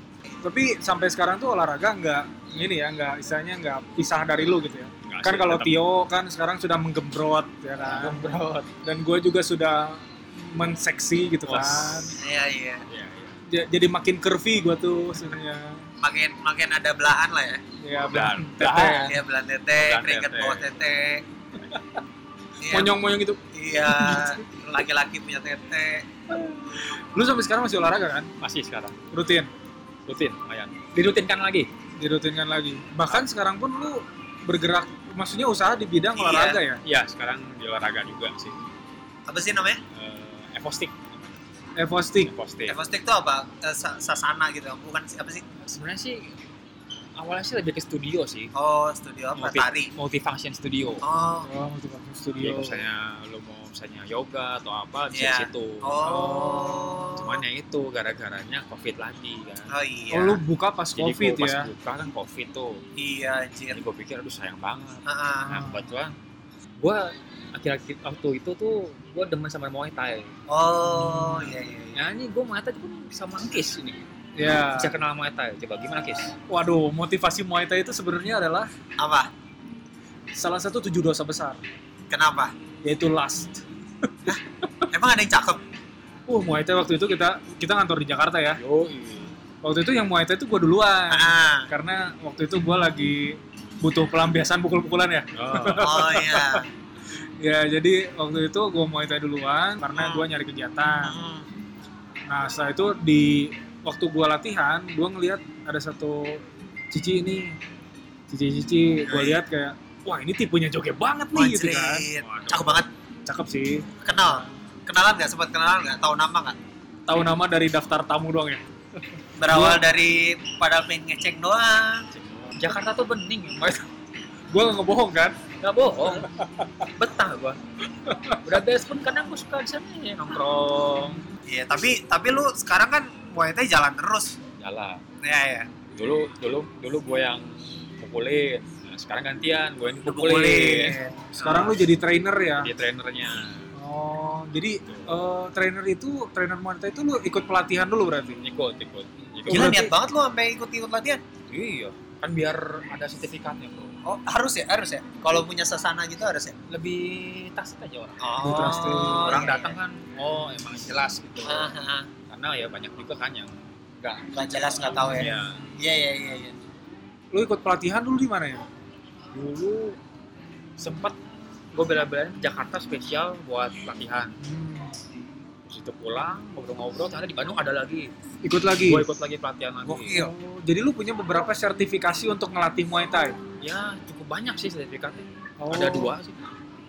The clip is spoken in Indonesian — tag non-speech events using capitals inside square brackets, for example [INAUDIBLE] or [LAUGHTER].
tapi sampai sekarang tuh olahraga nggak ini ya nggak istilahnya nggak pisah dari lu gitu ya Nggak kan sih, kalau tetap. Nah, Tio kan sekarang sudah menggembrot ya kan Gembrot. dan gue juga sudah menseksi gitu kan Iya Wos. iya. Iya, iya. Ja- jadi makin curvy gue tuh sebenarnya Makin makin ada belahan lah ya. ya [LAUGHS] Dan- belan- tete Iya belahan tete, Belahan keringet tete. bawah [LAUGHS] tete. Iya. monyong monyong gitu Iya, laki-laki punya tete. lu sampai sekarang masih olahraga kan Masih sekarang. rutin Rutin, lumayan. Dirutinkan lagi. dirutinkan lagi bahkan sekarang pun lu bergerak maksudnya usaha di bidang Iya. olahraga ya Iya, sekarang di olahraga juga sih. Apa sih namanya? Eh, Evo Stick. Evo Stick Evo Stick. Evostick tuh apa? Eh, sa- Sasana gitu. Bukan sih, apa sih? Sebenarnya sih awalnya sih lebih ke studio sih. Oh, studio apa? Multi- Tari. Multifunction studio. Oh. oh, untuk Jadi studio Iya, misalnya lu mau misalnya yoga atau apa Iya. bisa di situ. Oh. Cuman ya itu gara-garanya covid lagi kan. Oh iya. oh lu buka pas Jadi covid gua pas ya buka kan covid tuh. Iya, Hmm. anjir. Jadi gue pikir aduh sayang banget. Heeh. Nah kebetulan gue akhir-akhir waktu itu tuh gue demen sama Muay Thai. Oh, iya iya. iya. Nah ini gue Muay Thai pun bisa mangkis ini. Ya. Bisa kenal Muay Thai. Coba gimana, Kis? Waduh, motivasi Muay Thai itu sebenarnya adalah Apa? salah satu tujuh dosa besar, Kenapa? yaitu lust. Emang ada yang cakep? Uh, Muay Thai waktu itu kita kita ngantor di Jakarta ya. Yo, Waktu itu yang Muay Thai itu gue duluan. Ah, Karena waktu itu gue lagi butuh pelampiasan pukul-pukulan ya. oh iya. Ya, jadi waktu itu gue Muay Thai duluan karena gue nyari kegiatan. Hmm. Nah, setelah itu di waktu gue latihan, gue ngelihat ada satu cici ini. Cici-cici, gue lihat kayak, wah ini tipenya joget banget nih gitu kan. Wajrit. Hmm. Cakep banget. Cakep sih. Kenal. Kenalan nggak? Sempat kenalan nggak? Tahu nama nggak? Tahu nama dari daftar tamu doang ya. Berawal dari pada pengen ngeceng doang. Jakarta tuh bening, Muay Thai. Gue nggak ngebohong kan? Nggak bohong. Betah gua. Udah beres pun kadang gua suka di sana ya, nongkrong. Iya, tapi tapi lu sekarang kan Muay Thai jalan terus. Jalan. Iya, iya. Dulu dulu dulu gua yang pukulin. Nah, sekarang gantian, gua yang Lu pukulin. pukulin. Sekarang lu jadi trainer ya. Dia trainernya. Oh, jadi eh, trainer itu, trainer Muay Thai itu lu ikut pelatihan dulu berarti? Ikut, ikut. ikut. Gila Berarti- niat banget lu sampai ikut-ikut latihan. Iya, kan biar ada sertifikatnya, Bro. Oh, harus ya, harus ya. Kalau punya sasana gitu harus ya. Lebih tasik aja orang. Oh, trusting. Orang iya, datang iya. kan, oh emang jelas gitu. Ah, ah, ah. Karena ya banyak juga kan yang enggak. Nggak jelas nggak tahu ya. Iya. Iya, iya, iya, iya. Lu ikut pelatihan dulu di mana ya? Dulu sempet gue bela-belain ke Jakarta spesial buat latihan. Hmm, Terus itu pulang, ngobrol-ngobrol, ternyata di Bandung ada lagi. Ikut lagi? Gue ikut lagi pelatihan lagi. Gokil. Oh, jadi lu punya beberapa sertifikasi untuk ngelatih Muay Thai? Ya, cukup banyak sih sertifikatnya. Oh. Ada dua sih.